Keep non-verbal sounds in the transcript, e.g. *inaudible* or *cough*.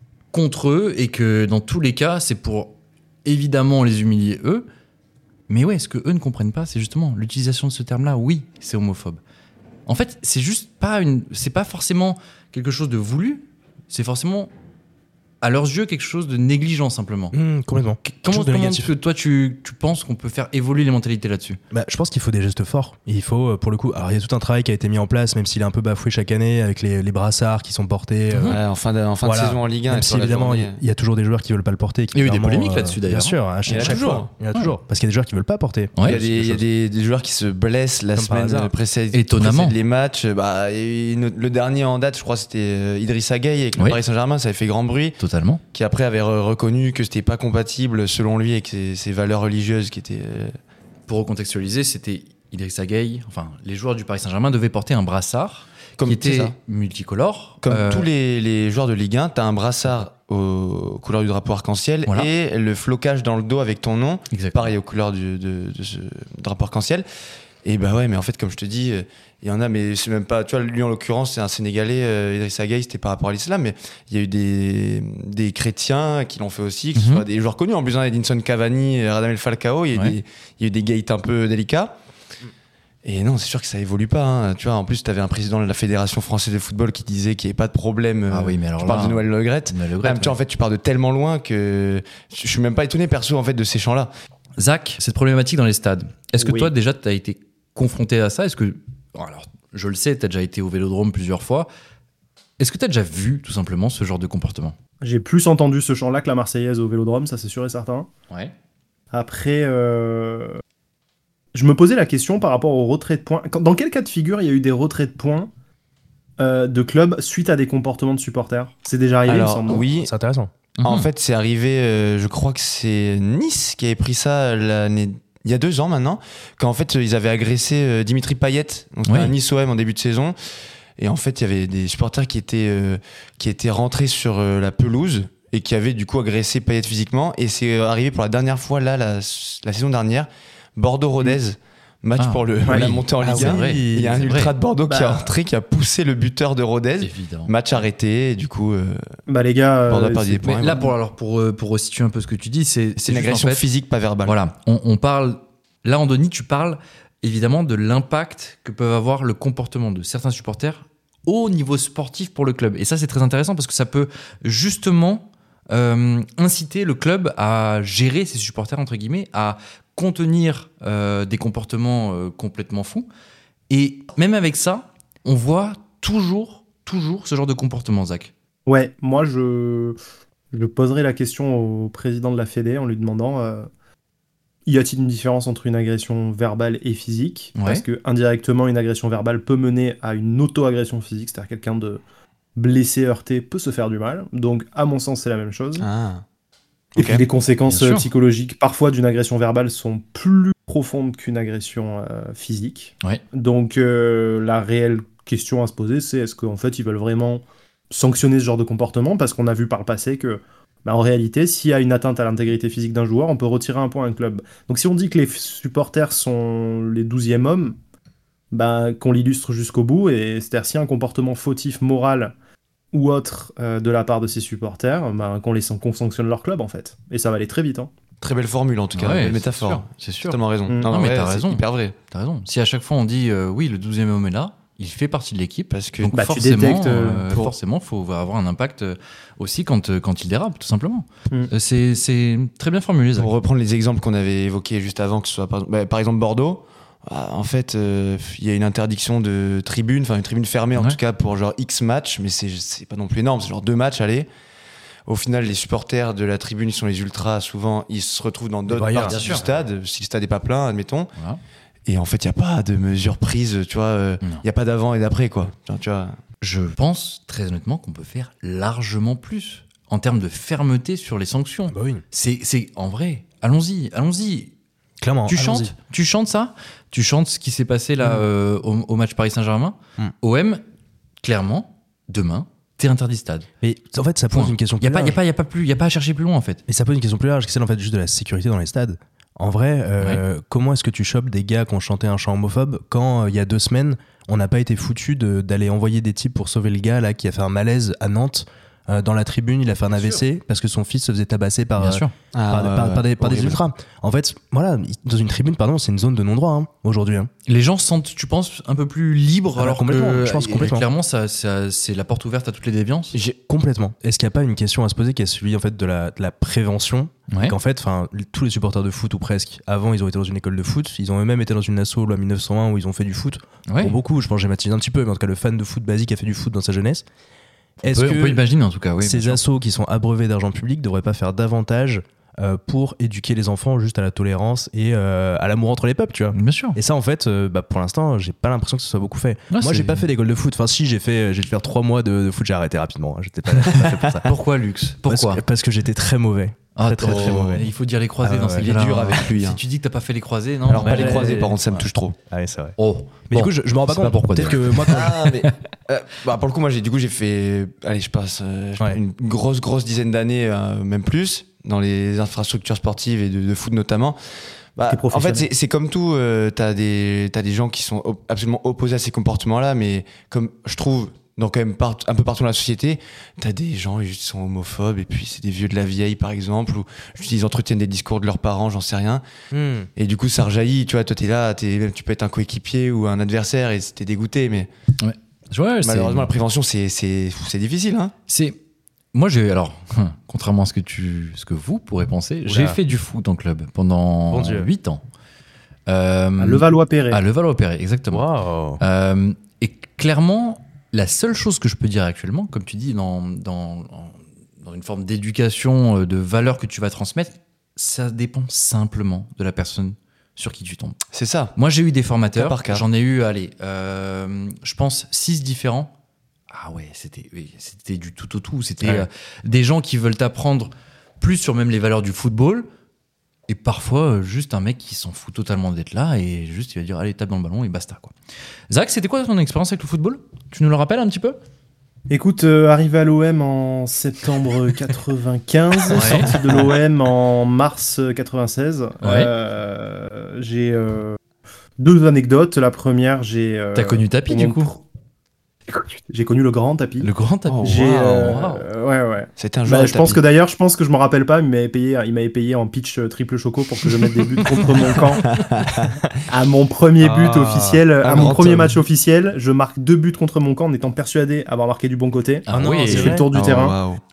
contre eux et que dans tous les cas, c'est pour évidemment les humilier eux. Mais ouais, ce que eux ne comprennent pas, c'est justement l'utilisation de ce terme-là. Oui, c'est homophobe. En fait, c'est juste pas une, c'est pas forcément quelque chose de voulu. C'est forcément à leurs yeux quelque chose de négligent simplement. Mmh, complètement. Qu- Comment, Mm. chose de comment négatif. que toi tu, tu penses qu'on peut faire évoluer les mentalités là-dessus Bah, je pense qu'il faut des gestes forts. Il faut, euh, pour le coup, alors il y a tout un travail qui a été mis en place, même s'il est un peu bafoué chaque année avec les, les brassards qui sont portés. euh, Voilà, en fin de, en fin de Voilà. saison en Ligue 1. Même et si sur la évidemment il y journée, a- il y a toujours des joueurs qui veulent pas le porter. qui, Il y a eu des clairement, polémiques euh, là-dessus, d'ailleurs. hein. Bien sûr, à Il y en chaque, a chaque toujours. fois. Il y en a Ouais. toujours. Parce qu'il y a des joueurs qui veulent pas porter. Il y a Ouais. des- il y a, des, des joueurs qui se blessent la Comme par semaine hasard. précède, Étonnamment. précède les matchs. Bah, et no- le dernier en date, je crois, c'était euh, Idrissa Gueye avec le Oui. Paris Saint-Germain. Ça avait fait grand bruit. Totalement. Qui après avait re- reconnu que c'était pas compatible selon lui avec ses, ses valeurs religieuses qui étaient. euh, Pour recontextualiser, c'était Idrissa Gueye. Enfin, les joueurs du Paris Saint-Germain devaient porter un brassard comme qui c'est était ça. multicolore. Comme Euh, tous les, les joueurs de Ligue 1, t'as un brassard aux couleurs du drapeau arc-en-ciel Voilà. et le flocage dans le dos avec ton nom. Exactement. pareil aux couleurs du- de, de ce drapeau arc-en-ciel. Et bah ouais, mais en fait, comme je te dis, euh, il y en a, mais c'est même pas. Tu vois, lui en l'occurrence, c'est un Sénégalais, euh, Idrissa Gueye, c'était par rapport à l'islam, mais il y a eu des, des chrétiens qui l'ont fait aussi, que ce Mhm. soit des joueurs connus, en plus, hein, Edinson Cavani, euh, Radamel Falcao, il y a eu Ouais. des, il y a eu des gates un peu délicats. Et non, c'est sûr que ça évolue pas. hein. Tu vois, en plus, tu avais un président de la Fédération française de football qui disait qu'il n'y avait pas de problème. euh, Ah oui, mais alors je là, parle de Noël Le Gret. Noël Le Ah, Gret, mais tu vois, en fait, tu pars de tellement loin que je je suis même pas étonné perso en fait de ces champs-là. ouais. Zach, cette problématique dans les stades, est-ce que Oui. toi déjà tu as été confronté à ça Est-ce que bon, alors je le sais, tu as déjà été au Vélodrome plusieurs fois. Est-ce que tu as déjà vu tout simplement ce genre de comportement J'ai plus entendu ce chant-là que la Marseillaise au Vélodrome, ça c'est sûr et certain. Ouais. Après, euh, je me posais la question par rapport au retrait de points. Quand- Dans quel cas de figure il y a eu des retraits de points euh, de clubs suite à des comportements de supporters C'est déjà arrivé, il me Alors semble. oui, C'est intéressant. En Mhm. fait, c'est arrivé, euh, je crois que c'est Nice qui avait pris ça l'année. Il y a deux ans maintenant, quand en fait ils avaient agressé euh, Dimitri Payet, donc Oui. un Nice OM en début de saison, et en fait il y avait des supporters qui étaient euh, qui étaient rentrés sur euh, la pelouse et qui avaient du coup agressé Payet physiquement, et c'est euh, arrivé pour la dernière fois là la, la saison dernière, Bordeaux Rodez, match Ah, pour le oui. la montée en Ah, Ligue c'est 1. vrai. Il y a un C'est ultra vrai. de Bordeaux qui est Bah. rentré, qui a poussé le buteur de Rodez. Évidemment. Match arrêté, et du coup, euh, Bah les gars, euh, Bordeaux a perdu c'est- des Mais points. là, ouais. pour, alors, pour, euh, pour restituer un peu ce que tu dis, c'est C'est juste, en une agression fait, physique, pas verbale. Voilà, on, on parle. Là, Andoni, tu parles évidemment de l'impact que peuvent avoir le comportement de certains supporters au niveau sportif pour le club. Et ça, c'est très intéressant parce que ça peut justement euh, inciter le club à gérer ses supporters, entre guillemets, à contenir euh, des comportements euh, complètement fous. Et même avec ça, on voit toujours, toujours ce genre de comportement, Zach. Ouais, moi je, je poserai la question au président de la Fédé en lui demandant euh, y a-t-il une différence entre une agression verbale et physique? Ouais. Parce que indirectement, une agression verbale peut mener à une auto-agression physique, c'est-à-dire quelqu'un de blessé, heurté peut se faire du mal. Donc, à mon sens, c'est la même chose. Ah. Et Ok. puis les conséquences Bien euh, sûr. psychologiques, parfois d'une agression verbale, sont plus profondes qu'une agression euh, physique. Ouais. Donc euh, la réelle question à se poser, c'est est-ce qu'en fait ils veulent vraiment sanctionner ce genre de comportement Parce qu'on a vu par le passé que, bah, en réalité, s'il y a une atteinte à l'intégrité physique d'un joueur, on peut retirer un point à un club. Donc si on dit que les supporters sont les 12e hommes, bah, qu'on l'illustre jusqu'au bout, et c'est-à-dire s'il y a un comportement fautif, moral, ou autre euh, de la part de ses supporters, ben, qu'on les qu'on sanctionne leur club en fait. Et ça va aller très vite. Hein. Très belle formule en tout cas, Ouais, belle c'est métaphore. sûr, C'est Tu as sûr. tellement raison. Mm. Non, en mais vrai, t'as c'est raison. hyper vrai. T'as raison. Si à chaque fois on dit euh, oui, le 12e homme est là, il fait partie de l'équipe. Parce que Donc Bah, tu forcément, détectes, euh, euh, pour- forcément, faut avoir un impact euh, aussi quand, euh, quand il dérape, tout simplement. Mm. Euh, C'est c'est très bien formulé. Zach. pour reprendre les exemples qu'on avait évoqués juste avant, que ce soit par, bah, par exemple Bordeaux, ah, en fait, euh, il y a une interdiction de tribune, enfin une tribune fermée en Ouais. tout cas pour genre X matchs, mais c'est- c'est pas non plus énorme, c'est genre deux matchs, allez. Au final, les supporters de la tribune, ils sont les ultras, souvent, ils se retrouvent dans d'autres barrières, parties bien du sûr. stade, si le stade n'est pas plein, admettons. Voilà. Et en fait, il n'y a pas de mesures prises, tu vois, euh, il Non. n'y a pas d'avant et d'après, quoi. Enfin, tu vois. Je pense très honnêtement qu'on peut faire largement plus en termes de fermeté sur les sanctions. Bah oui, C'est c'est- en vrai. Allons-y, allons-y. clairement. Tu allons-y. chantes, tu chantes ça, tu chantes ce qui s'est passé là euh, au, au match Paris Saint-Germain. Mm. OM, clairement, demain, t'es interdit stade. Mais en fait, ça pose une question Il y plus a pas, y a large. pas, y a pas plus, y a pas à chercher plus loin en fait. Mais ça pose une question plus large, qui est celle en fait juste de la sécurité dans les stades. En vrai, euh, comment est-ce que tu chopes des gars qui ont chanté un chant homophobe quand euh, il y a deux semaines, on n'a pas été foutu de- d'aller envoyer des types pour sauver le gars là qui a fait un malaise à Nantes euh, dans la tribune, il a fait un AVC parce que son fils se faisait tabasser par, Bien euh, sûr. par, Ah, par- ouais, par des, par des horrible. ultras. En fait, voilà, dans une tribune, pardon, c'est une zone de non-droit hein, aujourd'hui. hein. Les gens se sentent, tu penses, un peu plus libres Ah, alors complètement, que je pense complètement. clairement ça, ça- c'est la porte ouverte à toutes les déviances. J'ai- Complètement. Est-ce qu'il n'y a pas une question à se poser qui est celui en fait de la, de la prévention Ouais. Qu'en fait, enfin, tous les supporters de foot ou presque, avant ils ont été dans une école de foot, ils ont eux-mêmes été dans une asso loi 1901 où ils ont fait du foot. Ouais. Pour beaucoup, je pense que j'ai matisé un petit peu, mais en tout cas le fan de foot basique a fait du foot dans sa jeunesse. Est-ce On peut- que on peut imaginer en tout cas, oui. bien ces sûr. assos qui sont abreuvés d'argent public devraient pas faire davantage euh, pour éduquer les enfants juste à la tolérance et euh, à l'amour entre les peuples, tu vois Bien sûr. et ça, en fait, euh, bah, pour l'instant, j'ai pas l'impression que ce soit beaucoup fait. Ouais, Moi, j'ai Ah, c'est- pas fait d'école de foot. Enfin, si, j'ai fait, j'ai dû faire trois mois de, de foot, j'ai arrêté rapidement. hein. J'étais pas, pas fait pour ça. Pourquoi luxe *laughs* Pourquoi Parce que, parce que j'étais très mauvais. Ah, très, très, très oh, mauvais. Il faut dire les croisés Ah, dans ouais, ces il est cas-là. *laughs* dur avec lui, Si hein. tu dis que t'as pas fait les croisés, non Alors, pas ouais. les croisés, par contre, ça me bah, Ouais. touche trop. Ah oui, c'est vrai. Oh. Mais Bon. du coup, je, je me rends pas c'est pas compte. pourquoi, Peut-être que moi, quand Ah, mais, euh, bah, pour le coup, moi, j'ai du coup, j'ai fait, allez, je passe, euh, je Ouais. passe une grosse, grosse dizaine d'années, euh, même plus, dans les infrastructures sportives et de, de foot notamment. Bah, T'es en fait, professionnel. c'est- c'est comme tout, euh, t'as des, t'as des gens qui sont op- absolument opposés à ces comportements-là, mais comme je trouve, dans quand même part- un peu partout dans la société, t'as des gens qui sont homophobes et puis c'est des vieux de la vieille, par exemple, ou juste, ils entretiennent des discours de leurs parents, j'en sais rien. je- Hmm. Et du coup, ça rejaillit, tu vois, toi, t'es là, t'es- tu peux être un coéquipier ou un adversaire et t'es dégoûté, mais Ouais, c'est- Malheureusement, la prévention, c'est, c'est, c'est difficile. Hein C'est moi j'ai alors *laughs* hum, contrairement à ce que tu ce que vous pourrez penser, Oula. j'ai fait du foot en club pendant Bon Dieu. 8 ans. Euh, À Levallois-Perret. à Levallois-Perret exactement. Wow. Euh, et clairement, la seule chose que je peux dire actuellement, comme tu dis, dans, dans, en- dans une forme d'éducation, euh, de valeur que tu vas transmettre, ça dépend simplement de la personne sur qui tu tombes. c'est ça. Moi, j'ai eu des Cas formateurs, par cas. j'en ai eu, allez, euh, je pense, six différents ah ouais, c'était oui, c'était du tout au tout. C'était Ouais. euh, des gens qui veulent apprendre plus sur même les valeurs du football. Et parfois, euh, juste un mec qui s'en fout totalement d'être là et juste il va dire allez, tape dans le ballon et basta. quoi. Zach, c'était quoi ton expérience avec le football Tu nous le rappelles un petit peu Écoute, euh, arrivé à l'OM *laughs* en septembre 95, Ouais. sorti de l'OM en mars 96. Euh, j'ai euh, deux anecdotes. La première, j'ai. euh, T'as connu Tapi mon du coup pr- J'ai connu le grand tapis. Le grand Tapi. Oh, J'ai, wow, euh, wow. euh, ouais, ouais. C'était un Bah, joueur. de je pense que tapis. d'ailleurs, je pense que je me rappelle pas, mais il m'avait payé, il m'avait payé en pitch euh, triple choco pour que je mette des buts contre mon camp. À mon premier but Ah, officiel, un à mon grand premier homme. match officiel, je marque deux buts contre mon camp en étant persuadé avoir marqué du bon côté. Ah Ah non, oui, Et c'est je vrai. fais le tour du Oh, terrain. waouh.